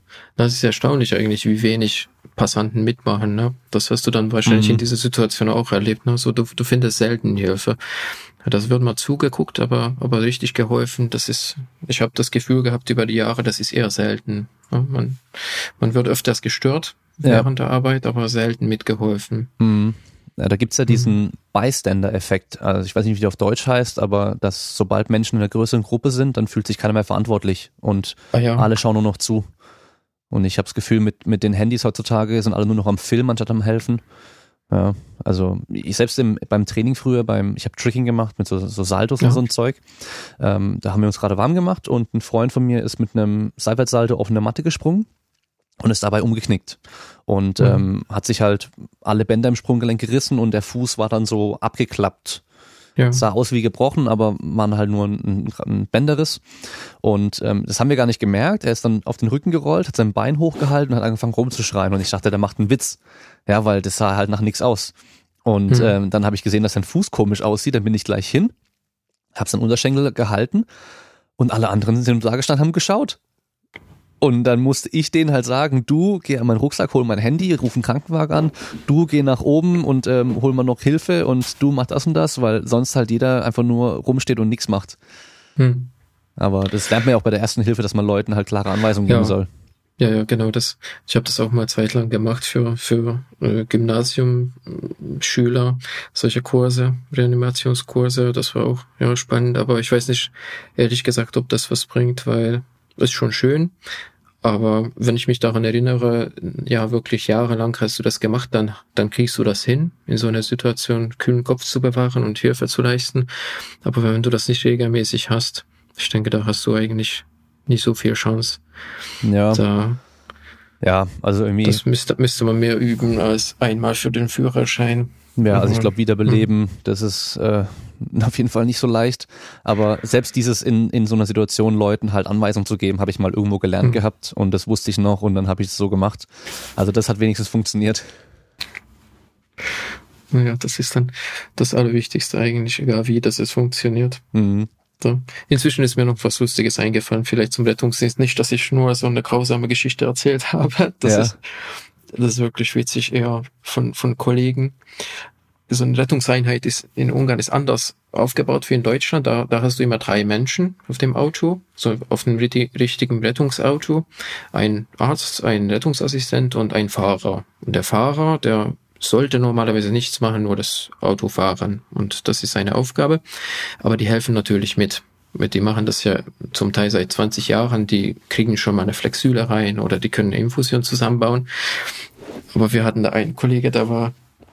Das ist erstaunlich eigentlich, wie wenig Passanten mitmachen. Ne? Das hast du dann wahrscheinlich mhm. in dieser Situation auch erlebt. Ne? So, du, du findest selten Hilfe. Das wird mal zugeguckt, aber, aber richtig geholfen, das ist, ich habe das Gefühl gehabt über die Jahre, das ist eher selten. Ne? Man, man wird öfters gestört ja. während der Arbeit, aber selten mitgeholfen. Mhm. Ja, da gibt's ja diesen mhm. Bystander-Effekt. Also ich weiß nicht, wie der auf Deutsch heißt, aber dass sobald Menschen in einer größeren Gruppe sind, dann fühlt sich keiner mehr verantwortlich und ah, ja. alle schauen nur noch zu. Und ich habe das Gefühl, mit, mit den Handys heutzutage sind alle nur noch am Film anstatt am Helfen. Ja, also ich selbst im, beim Training früher, beim ich habe Tricking gemacht mit so, so Saltos ja. und so ein Zeug. Ähm, da haben wir uns gerade warm gemacht und ein Freund von mir ist mit einem Seitwärtssalto auf eine Matte gesprungen und ist dabei umgeknickt und mhm. ähm, hat sich halt alle Bänder im Sprunggelenk gerissen und der Fuß war dann so abgeklappt ja. Sah aus wie gebrochen, aber waren halt nur ein, ein Bänderriss. Und ähm, das haben wir gar nicht gemerkt. Er ist dann auf den Rücken gerollt, hat sein Bein hochgehalten und hat angefangen rumzuschreien. Und ich dachte, der macht einen Witz. Ja, weil das sah halt nach nichts aus. Und mhm. ähm, dann habe ich gesehen, dass sein Fuß komisch aussieht. Dann bin ich gleich hin, habe seinen Unterschenkel gehalten und alle anderen sind da gestanden, haben geschaut. Und dann musste ich denen halt sagen, du geh an meinen Rucksack, hol mein Handy, ruf einen Krankenwagen an, du geh nach oben und ähm, hol mal noch Hilfe und du mach das und das, weil sonst halt jeder einfach nur rumsteht und nichts macht. Hm. Aber das lernt man ja auch bei der ersten Hilfe, dass man Leuten halt klare Anweisungen geben soll. Ja, ja, genau. Das. Ich habe das auch mal zeitlang gemacht für für äh, Gymnasium-Schüler, solche Kurse, Reanimationskurse. Das war auch ja spannend. Aber ich weiß nicht ehrlich gesagt, ob das was bringt, weil ist schon schön, Aber wenn ich mich daran erinnere, ja, wirklich jahrelang hast du das gemacht, dann, dann kriegst du das hin, in so einer Situation kühlen Kopf zu bewahren und Hilfe zu leisten. Aber wenn du das nicht regelmäßig hast, ich denke, da hast du eigentlich nicht so viel Chance. Ja. Da, ja, also irgendwie. Das müsste, müsste man mehr üben als einmal für den Führerschein. Ja, also ich glaube, Wiederbeleben, hm. das ist äh, auf jeden Fall nicht so leicht. Aber selbst dieses in, in so einer Situation Leuten halt Anweisungen zu geben, habe ich mal irgendwo gelernt mhm. gehabt und das wusste ich noch und dann habe ich es so gemacht. Also das hat wenigstens funktioniert. Ja, das ist dann das Allerwichtigste eigentlich, egal wie das es funktioniert. Mhm. So. Inzwischen ist mir noch was Lustiges eingefallen, vielleicht zum Rettungsdienst. Nicht, dass ich nur so eine grausame Geschichte erzählt habe. Das ja. ist das ist wirklich witzig, eher von, von Kollegen so eine Rettungseinheit ist in Ungarn ist anders aufgebaut wie in Deutschland. Da, da hast du immer drei Menschen auf dem Auto, so auf dem richtigen Rettungsauto. Ein Arzt, ein Rettungsassistent und ein Fahrer. Und der Fahrer, der sollte normalerweise nichts machen, nur das Auto fahren. Und das ist seine Aufgabe. Aber die helfen natürlich mit. Die machen das ja zum Teil seit 20 Jahren. Die kriegen schon mal eine Flexüle rein oder die können eine Infusion zusammenbauen. Aber wir hatten da einen Kollege, der war